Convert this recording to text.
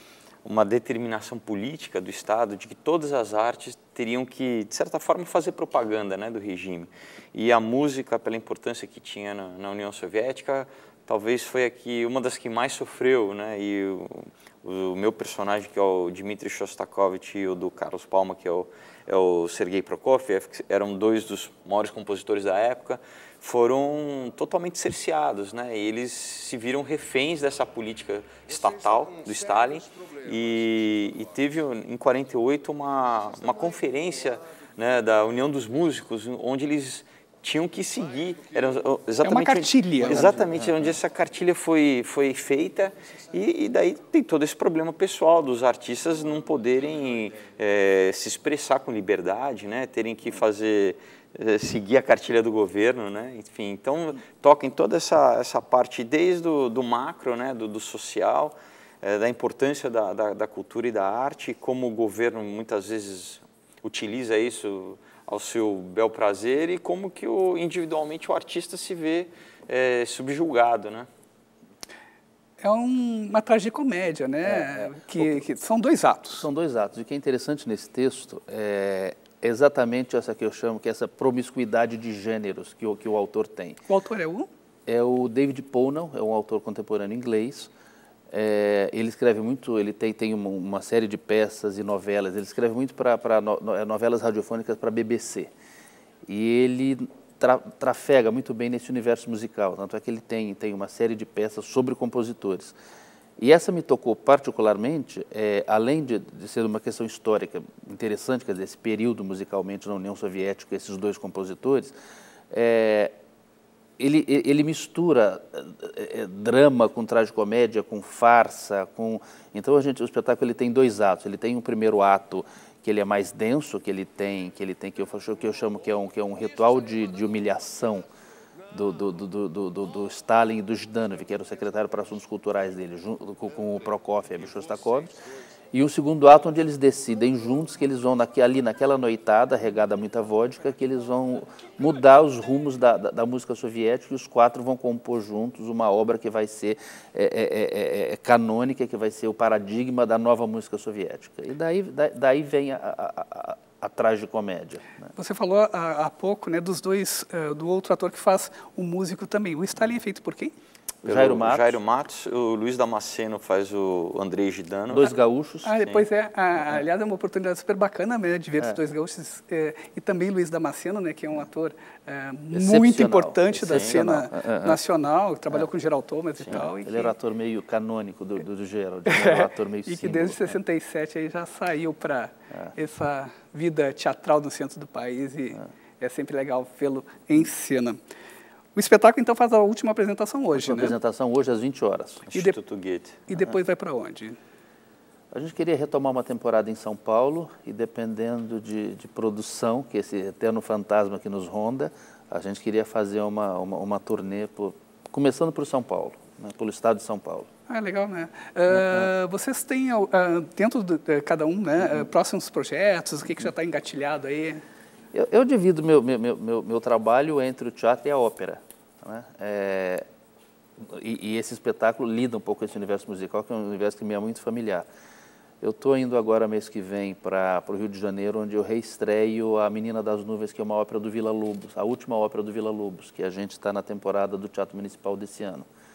uma determinação política do Estado de que todas as artes teriam que, de certa forma, fazer propaganda né, do regime. E a música, pela importância que tinha na, na União Soviética, talvez foi a que, uma das que mais sofreu. Né, e o, o meu personagem, que é o Dmitry Shostakovich, e o do Carlos Palma, que é o, é o Sergei Prokofiev, eram dois dos maiores compositores da época, foram totalmente cerceados, né? E eles se viram reféns dessa política estatal do Stalin. e, e teve em 48 uma uma conferência né, da União dos Músicos onde eles tinham que seguir. Era exatamente é uma cartilha exatamente onde essa cartilha foi foi feita. E, e, daí tem todo esse problema pessoal dos artistas não poderem é, se expressar com liberdade né? Terem que fazer seguir a cartilha do governo, né? Enfim, então toca em toda essa, essa parte, desde o do macro, né? do, do social, é, da importância da, da, da, cultura e da arte, como o governo muitas vezes utiliza isso ao seu bel prazer e como que o, individualmente o artista se vê é, subjugado, né? É um, uma tragicomédia, né? É, é. Que, que, são dois atos. São dois atos. E o que é interessante nesse texto é exatamente essa que eu chamo, que é essa promiscuidade de gêneros que o, que o autor tem. O autor é o? É o David Pownall, é um autor contemporâneo inglês. É, ele escreve muito, ele tem, tem uma, uma, série de peças e novelas, ele escreve muito para no, no, novelas radiofônicas para BBC. E ele tra, trafega muito bem nesse universo musical, tanto é que ele tem, tem uma série de peças sobre compositores. E essa me tocou particularmente, é, além de, de, ser uma questão histórica interessante, quer dizer, esse período musicalmente na União Soviética, esses dois compositores, é, ele, ele mistura é, é, drama com tragicomédia, com farsa, com então a gente o espetáculo ele tem dois atos. Ele tem um primeiro ato que ele é mais denso, que ele tem que ele tem que eu que eu chamo que é um que é um ritual de, de humilhação do, do, do, do, do Stalin e do Zhdanov, que era o secretário para assuntos culturais dele, junto com o Prokofiev e Shostakovich. E o segundo ato, onde eles decidem juntos que eles vão naqui, ali naquela noitada, regada muita vodka, que eles vão mudar os rumos da, da, da, música soviética e os quatro vão compor juntos uma obra que vai ser é, é, é, é canônica, que vai ser o paradigma da nova música soviética. E daí, daí vem a, a, a, a tragicomédia. Né? Você falou há, há pouco né, dos dois, uh, do outro ator que faz o músico também. O Stalin é feito por quem? Jairo Matos. Jairo Matos, o Luiz Damasceno faz o Andrei Gidano. Dois gaúchos. Ah, depois é. A, aliás, é uma oportunidade super bacana né, de ver é. os dois gaúchos. É, e também Luiz Damasceno, né, que é um ator é, muito importante da cena é, é, nacional, que trabalhou com Gerald Thomas Sim. e tal. E Ele que... era ator meio canônico do, do, do Gerald, era um ator meio E que desde 67 aí já saiu para essa vida teatral no centro do país e é sempre legal vê-lo em cena. O espetáculo, então, faz a última apresentação hoje, a né? apresentação hoje às 20 horas. E, de... e depois vai para onde? A gente queria retomar uma temporada em São Paulo e dependendo de, de, produção, que esse eterno fantasma que nos ronda, a gente queria fazer uma, uma, uma turnê, por, começando por São Paulo, né, pelo estado de São Paulo. Ah, legal, né? Uh, vocês têm, uh, dentro de, de, cada um, né, uhum. uh, próximos projetos, o que, que já está engatilhado aí? Eu, eu divido meu, meu, meu, meu trabalho entre o teatro e a ópera. Né? É, e, e, esse espetáculo lida um pouco com esse universo musical, que é um universo que me é muito familiar. Eu estou indo agora, mês que vem, para o Rio de Janeiro, onde eu reestreio A Menina das Nuvens, que é uma ópera do Vila Lobos, a última ópera do Vila Lobos, que a gente está na temporada do Teatro Municipal desse ano.